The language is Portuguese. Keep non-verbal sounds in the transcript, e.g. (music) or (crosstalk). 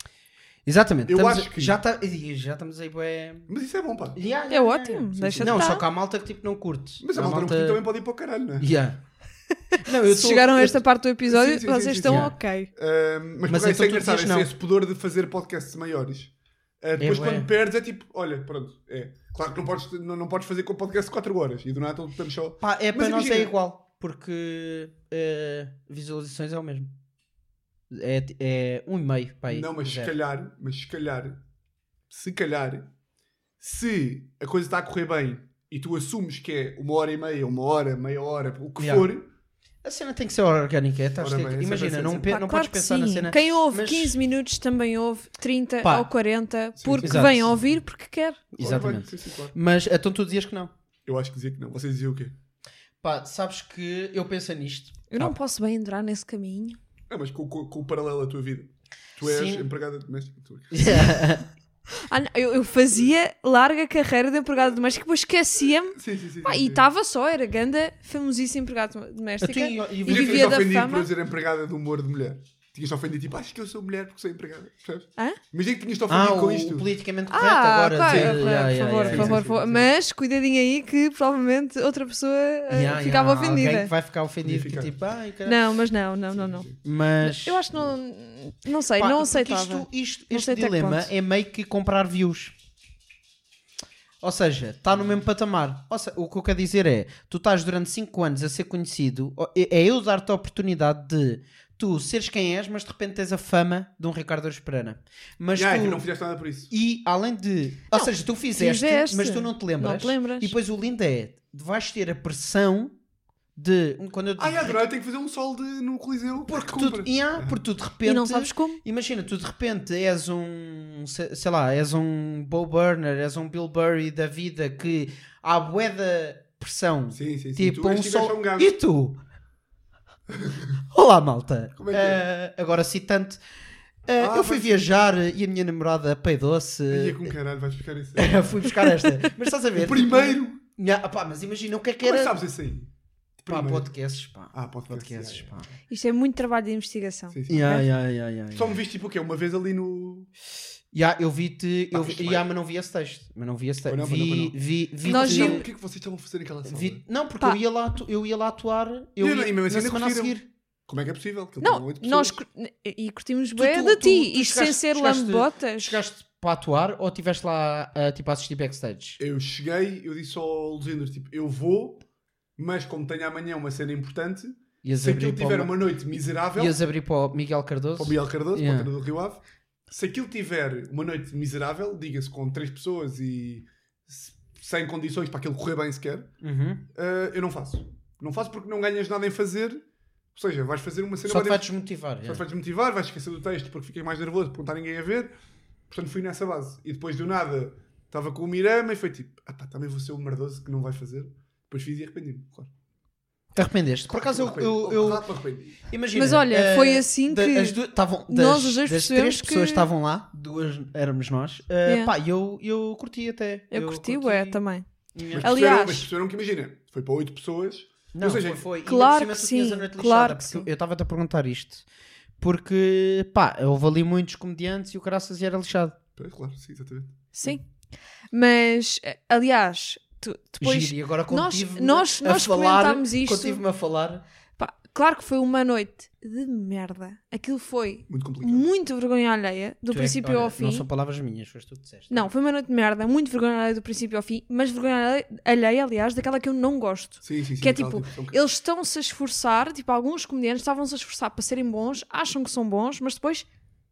exatamente, Eu estamos- acho que- já, tá- e já estamos aí. bué- Mas isso é bom, pá. Yeah, yeah, É yeah. ótimo, deixa de Não, estar. só que há malta que tipo não curte. Mas a Há malta no Porto também pode ir para o caralho, não é? (laughs) Yeah. Não, eu Se tô- chegaram a eu- esta parte do episódio, Sim, sim, sim, vocês sim, sim. estão Yeah. ok. Ah, mas Mas por acaso isso então é tu engraçado, dizes esse, não. esse pudor de fazer podcasts maiores. Ah, depois, É, quando ué. perdes, é tipo, olha, pronto, é. Claro que não podes, não, não podes fazer com o podcast 4 horas e do nada então estamos só. Pá, é, Mas para nós é imagina. igual, porque eh, visualizações é o mesmo. É, é um e meio, pá, aí, não, mas se zero. calhar, mas se calhar, se calhar, se a coisa está a correr bem e tu assumes que é uma hora e meia, uma hora, meia hora, o que Yeah. for, A cena tem que ser orgânica. é, estás Ora a ter- bem, assim. essa imagina, vai ser não, sempre. pe- Pá, não claro podes que pensar na sim. cena. Quem ouve mas- 15 minutos também ouve 30 Pá. ou 40, sim, porque exato. vem ouvir porque quer. Exatamente. Sim, sim, assim, claro. Mas então tu dizias que não. Eu acho que dizia que não. Vocês diziam o quê? Pá, sabes que eu penso nisto. Eu não Ah, posso bem entrar nesse caminho. Ah, mas com, com- com o paralelo à tua vida. Tu és Sim. empregada doméstica. Tu... Ah, não, eu, eu fazia larga carreira de empregado doméstico, depois esquecia-me. Sim, sim, sim. Pá, sim, e sim. estava só, era ganda, famosíssima empregada doméstica. Eu tenho- e e vou- Podia ter vivia sido da ofendido fama. por eu dizer empregada de humor de mulher. Tinhas ofendido tipo, acho que eu sou mulher porque sou empregada. Percebes? Hã? Imagina que tinhas-te Ah, ofendido o, com isto. o politicamente correto Ah, agora. claro, dizer, claro, yeah, por yeah, favor, por yeah, favor, sim, por- sim. Mas cuidadinho aí que provavelmente outra pessoa eh, Yeah, ficava yeah, Alguém que ofendida. vai ficar ofendido. que Ficar. tipo, ai, caralho. Não, mas não, não, não, não. Mas. Eu acho que não. Não sei, Pá, não porque aceitava. Isto, isto, Não este sei até que dilema ponto. é meio que comprar views. Ou seja, está no mesmo patamar. Ou se- o que eu quero dizer é: tu estás durante 5 anos a ser conhecido, ó, é é eu dar-te a oportunidade de tu seres quem és, mas de repente tens a fama de um Ricardo Aros Pereira. Mas Yeah, é tu- que não fizeste nada por isso. e além de. Ou seja, tu fizeste, fizeste. mas tu não te lembras. Não te lembras. E depois o lindo é: vais ter a pressão de. Quando eu, Ah, yeah, agora eu tenho que fazer um sol de, no Coliseu. porque, Cumpra. tu, yeah, porque tu de repente. E não sabes como. Imagina, tu de repente és um, se- sei lá, és um Bo Burner, és um Bill Burry da vida que há bué da pressão. Sim, sim, sim. Tipo, tu, um este gajo sol- é um gajo. E tu? Olá, malta. Como é que é? Eh, agora citante. Eh, Ah, eu fui mas- viajar e a minha namorada peidou-se. Ia é (laughs) com caralho, vais buscar isso. Eh, Fui buscar esta. Mas estás a ver? O primeiro. Nha, pá, mas imagina o que é que Como é era. que sabes isso aí? pá, Primeiro. podcasts, pá. Ah, podcast. Podcasts, yeah, pá. Isto é muito trabalho de investigação. yeah. Sim, sim. Yeah, yeah, yeah, yeah, Só me viste tipo o quê? Uma vez ali no. Ya, eu vi-te. Pá, Eu isto vi, bem. ya, mas não vi esse texto. Mas não vi esse texto. Pois não, pois vi, não, pois não. vi, vi, Nós vi- Não, vimos- o que é que vocês estavam a fazer naquela sala? vi- Não, porque Pá. eu, ia lá, atu- eu ia lá atuar. Eu E ia, não, e mesmo assim na ainda semana a curtiram. seguir. Como é que é possível? Que ele Não, tem oito nós pessoas. cur- e curtimos Tu- bem tu- de tu- ti, tu isto chegaste- sem ser chegaste- lambotas. Chegaste para atuar ou estiveste lá ah, tipo, a assistir backstage? Eu cheguei, eu disse ao Legender: tipo, eu vou, mas como tenho amanhã uma cena importante, Ias se abrir aquilo tiver para o- uma noite miserável, Ias abrir para o Miguel Cardoso. para o Miguel Cardoso, Yeah. para o treinador do Rio Ave, se aquilo tiver uma noite miserável, diga-se com três pessoas e se- sem condições para aquilo correr bem sequer, Uhum. ah, eu não faço. Não faço porque não ganhas nada em fazer, ou seja, vais fazer uma cena Só te bué vai de- desmotivar. é. Só ya. te vais desmotivar, vais esquecer do texto porque ficas mais nervoso porque não está ninguém a ver. Portanto, fui nessa base. E depois do nada, estava com o Mirama e foi tipo: ah pá, também vou ser o merdoso que não vai fazer. Depois fiz e arrependi-me, claro. Te arrependeste. Por acaso eu. eu, eu- Claro que me arrependi. imagina, Mas olha, ah, foi assim da- que as duas, tavam, das, nós os dois das percebemos três pessoas que- estavam lá, duas éramos nós. Ah, Yeah. Pá, eu, eu curti até. Eu curti, ué, também. Mas Aliás- perceberam, mas perceberam que imagina, foi para oito pessoas. Não, Ou seja, foi, foi. E ainda claro que por cima tu tinhas a sim, noite claro lixada, que sim. porque Eu estava-te a perguntar isto. Porque, pá, houve ali muitos comediantes e o Caraças era lixado. Pois, claro, sim, exatamente. Sim. Hum. Mas, eh, aliás, tu- depois. Giro, e agora nós- contive-me nós- a nós falar, comentámos isto. Contive-me a falar. é pá, claro que foi uma noite de merda. Aquilo foi Muito complicado. muito vergonha alheia, do Tu é que- princípio olha, ao fim. Não são palavras minhas, foste tu que disseste. Não, foi uma noite de merda, muito vergonha alheia do princípio ao fim, mas vergonha alheia, aliás, daquela que eu não gosto. Sim, sim, sim. que é aquela tipo, discussão que- eles estão-se a esforçar, tipo, alguns comediantes estavam-se a esforçar para serem bons, acham que são bons, mas depois